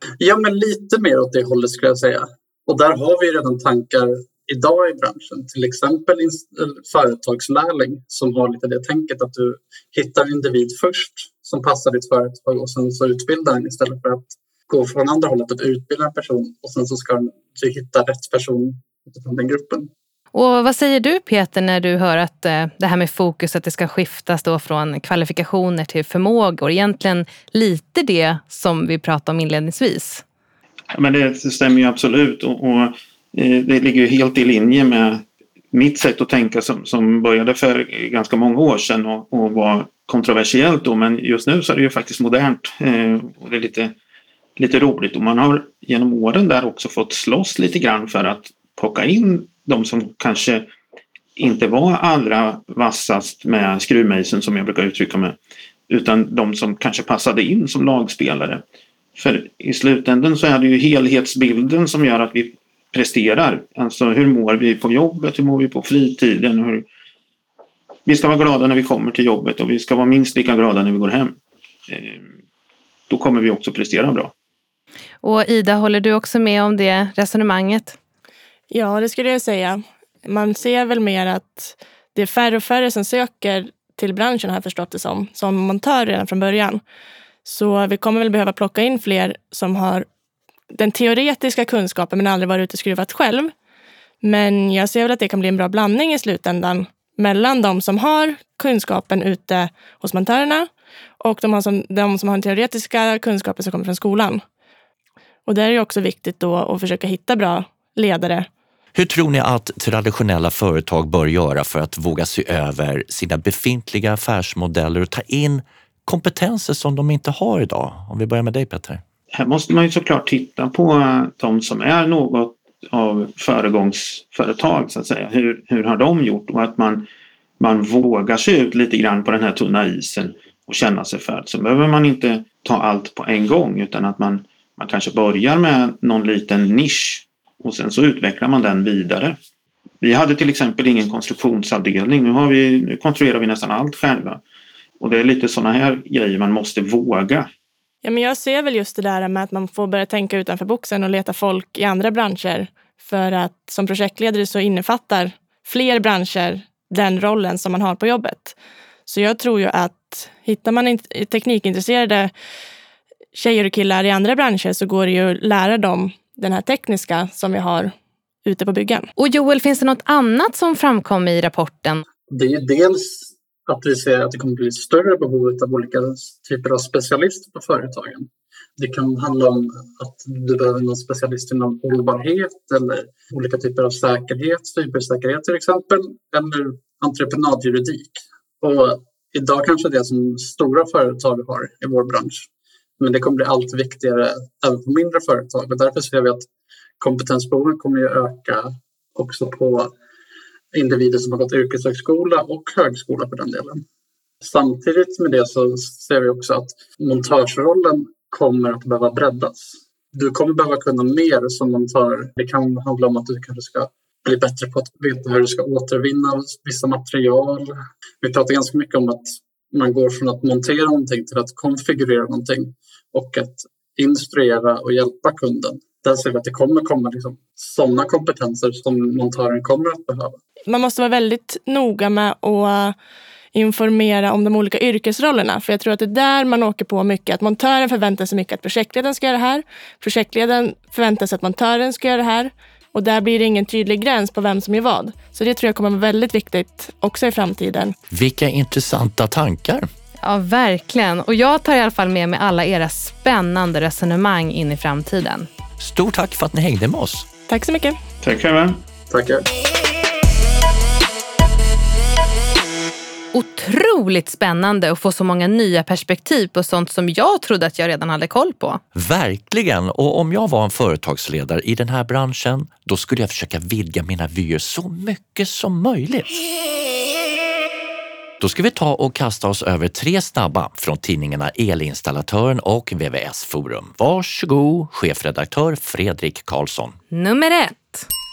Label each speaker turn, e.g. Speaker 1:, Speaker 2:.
Speaker 1: Ja, men lite mer åt det hållet skulle jag säga. Och där har vi redan tankar idag i branschen. Till exempel företagslärling som har lite det tänket att du hittar en individ först som passar ditt företag och sen så utbildar den istället för att gå från andra hållet att utbilda en person och sen så ska du hitta rätt person utifrån den gruppen.
Speaker 2: Och vad säger du Peter när du hör att eh, det här med fokus att det ska skiftas då från kvalifikationer till förmågor? Egentligen lite det som vi pratade om inledningsvis.
Speaker 3: Men det stämmer ju absolut och, och eh, det ligger ju helt i linje med mitt sätt att tänka som, som började för ganska många år sedan och, och var kontroversiellt då men just nu så är det ju faktiskt modernt eh, och det är lite, lite roligt och man har genom åren där också fått slåss lite grann för att plocka in de som kanske inte var allra vassast med skruvmejseln som jag brukar uttrycka mig utan de som kanske passade in som lagspelare. För i slutändan så är det ju helhetsbilden som gör att vi presterar. Alltså hur mår vi på jobbet, hur mår vi på fritiden? Hur... Vi ska vara glada när vi kommer till jobbet och vi ska vara minst lika glada när vi går hem. Ehm, då kommer vi också prestera bra.
Speaker 2: Och Ida, håller du också med om det resonemanget?
Speaker 4: Ja, det skulle jag säga. Man ser väl mer att det är färre och färre som söker till branschen har jag förstått det som, som montör redan från början. Så vi kommer väl behöva plocka in fler som har den teoretiska kunskapen men aldrig varit ute och skruvat själv. Men jag ser väl att det kan bli en bra blandning i slutändan mellan de som har kunskapen ute hos montörerna och de som, de som har den teoretiska kunskapen som kommer från skolan. Och där är det också viktigt då att försöka hitta bra ledare.
Speaker 5: Hur tror ni att traditionella företag bör göra för att våga se över sina befintliga affärsmodeller och ta in kompetenser som de inte har idag? Om vi börjar med dig Petter.
Speaker 3: Här måste man ju såklart titta på de som är något av föregångsföretag så att säga. Hur, hur har de gjort och att man, man vågar sig ut lite grann på den här tunna isen och känna sig för. Så behöver man inte ta allt på en gång utan att man, man kanske börjar med någon liten nisch och sen så utvecklar man den vidare. Vi hade till exempel ingen konstruktionsavdelning. Nu, har vi, nu konstruerar vi nästan allt själva. Och det är lite sådana här grejer man måste våga.
Speaker 4: Ja, men jag ser väl just det där med att man får börja tänka utanför boxen och leta folk i andra branscher. För att som projektledare så innefattar fler branscher den rollen som man har på jobbet. Så jag tror ju att hittar man teknikintresserade tjejer och killar i andra branscher så går det ju att lära dem den här tekniska som vi har ute på byggen.
Speaker 2: Och Joel, finns det något annat som framkom i rapporten?
Speaker 1: Det är dels att vi ser att det kommer bli större behov av olika typer av specialister på företagen. Det kan handla om att du behöver någon specialist inom hållbarhet eller olika typer av säkerhet, cybersäkerhet till exempel, eller entreprenadjuridik. Och idag kanske det är som stora företag har i vår bransch. Men det kommer bli allt viktigare även på mindre företag och därför ser vi att kompetensbehoven kommer att öka också på individer som har gått yrkeshögskola och högskola för den delen. Samtidigt med det så ser vi också att montörsrollen kommer att behöva breddas. Du kommer behöva kunna mer som montör. Det kan handla om att du kanske ska bli bättre på att veta hur du ska återvinna vissa material. Vi pratar ganska mycket om att man går från att montera någonting till att konfigurera någonting och att instruera och hjälpa kunden. Där ser vi att det kommer komma liksom sådana kompetenser som montören kommer att behöva.
Speaker 4: Man måste vara väldigt noga med att informera om de olika yrkesrollerna. För jag tror att det är där man åker på mycket. Att montören förväntar sig mycket att projektledaren ska göra det här. Projektledaren förväntar sig att montören ska göra det här. Och där blir det ingen tydlig gräns på vem som gör vad. Så det tror jag kommer vara väldigt viktigt också i framtiden.
Speaker 5: Vilka intressanta tankar.
Speaker 2: Ja, verkligen. Och jag tar i alla fall med mig alla era spännande resonemang in i framtiden.
Speaker 5: Stort tack för att ni hängde med oss.
Speaker 4: Tack så mycket.
Speaker 3: Tack själva.
Speaker 1: Tackar.
Speaker 2: Otroligt spännande att få så många nya perspektiv på sånt som jag trodde att jag redan hade koll på.
Speaker 5: Verkligen! Och om jag var en företagsledare i den här branschen, då skulle jag försöka vidga mina vyer så mycket som möjligt. Då ska vi ta och kasta oss över tre snabba från tidningarna Elinstallatören och VVS Forum. Varsågod, chefredaktör Fredrik Karlsson.
Speaker 2: Nummer ett.